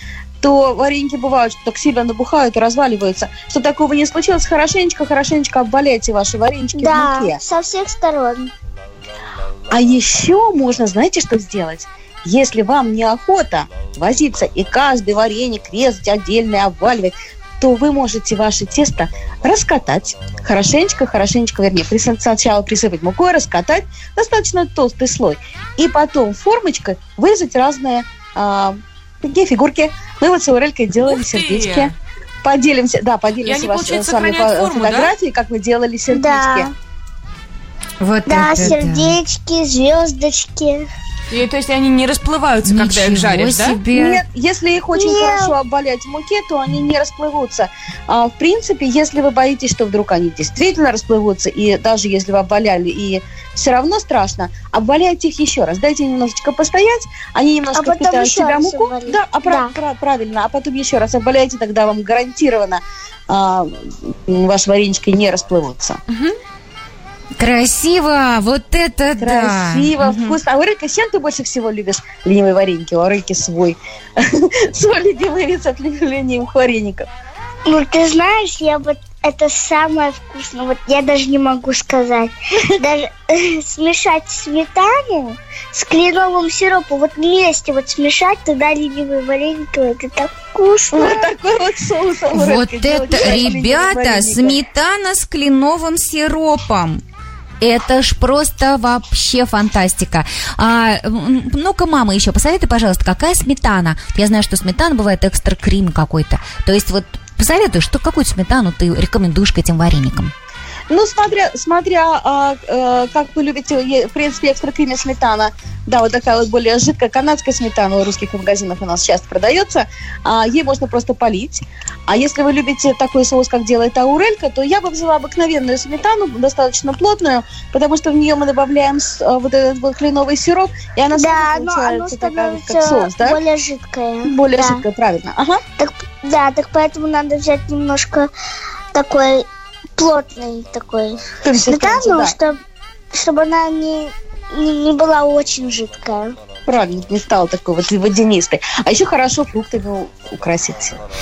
то вареньки бывают, что так сильно набухают и разваливаются. Чтобы такого не случилось, хорошенечко-хорошенечко обваляйте ваши варенички в Да, муке. со всех сторон. А еще можно, знаете, что сделать? Если вам неохота возиться и каждый вареник резать отдельно и обваливать, то вы можете ваше тесто раскатать хорошенечко, хорошенечко, вернее, сначала присыпать мукой, раскатать достаточно толстый слой. И потом формочкой вырезать разные а, такие фигурки. Мы вот с Аурелькой делали сердечки. Поделимся, да, поделимся вас- с вами по- форму, да? фотографией, как мы делали сердечки. Да, Вот да, это сердечки, звездочки. И, то есть они не расплываются, да. когда их Ничего жаришь, да? себе. Нет, если их очень Нет. хорошо обвалять в муке, то они не расплывутся. А, в принципе, если вы боитесь, что вдруг они действительно расплывутся, и даже если вы обваляли, и все равно страшно, обваляйте их еще раз. Дайте им немножечко постоять, они немножко А впитают в себя муку. обвалить. Да, а Да. пра- правильно. А потом еще раз обваляйте, тогда вам гарантированно а, ваши варенички не расплывутся. Красиво, вот это да. Красиво, вкусно. А Урыка, с чем ты больше всего любишь ленивые вареники? У Урыки свой. Свой любимый рецепт ленивых вареников. Ну, ты знаешь, я вот это самое вкусное. Вот я даже не могу сказать. Даже э, смешать сметану с кленовым сиропом. Вот вместе вот смешать, тогда ленивые вареники. Это так вкусно. Вот такой вот соус. Вот это, ребята, сметана с кленовым сиропом. Это ж просто вообще фантастика. А, ну-ка, мама, еще посоветуй, пожалуйста, какая сметана? Я знаю, что сметана бывает экстра крим какой-то. То есть вот посоветуй, что какую сметану ты рекомендуешь к этим вареникам? Ну, смотря, смотря а, э, как вы любите, в принципе, экстра криме сметана, да, вот такая вот более жидкая канадская сметана в русских магазинах у нас часто продается, а, ей можно просто полить. А если вы любите такой соус, как делает Аурелька, то я бы взяла обыкновенную сметану, достаточно плотную, потому что в нее мы добавляем а, вот этот вот кленовый сироп, и она Да, получается такая, как соус, да? более жидкое. Более да. жидкая, правильно. Ага. Так, да, так поэтому надо взять немножко такой плотный такой сметану, чтобы, чтобы она не, не, не была очень жидкая. Правильно, не стала такой вот водянистой. А еще хорошо фруктами у- украсить.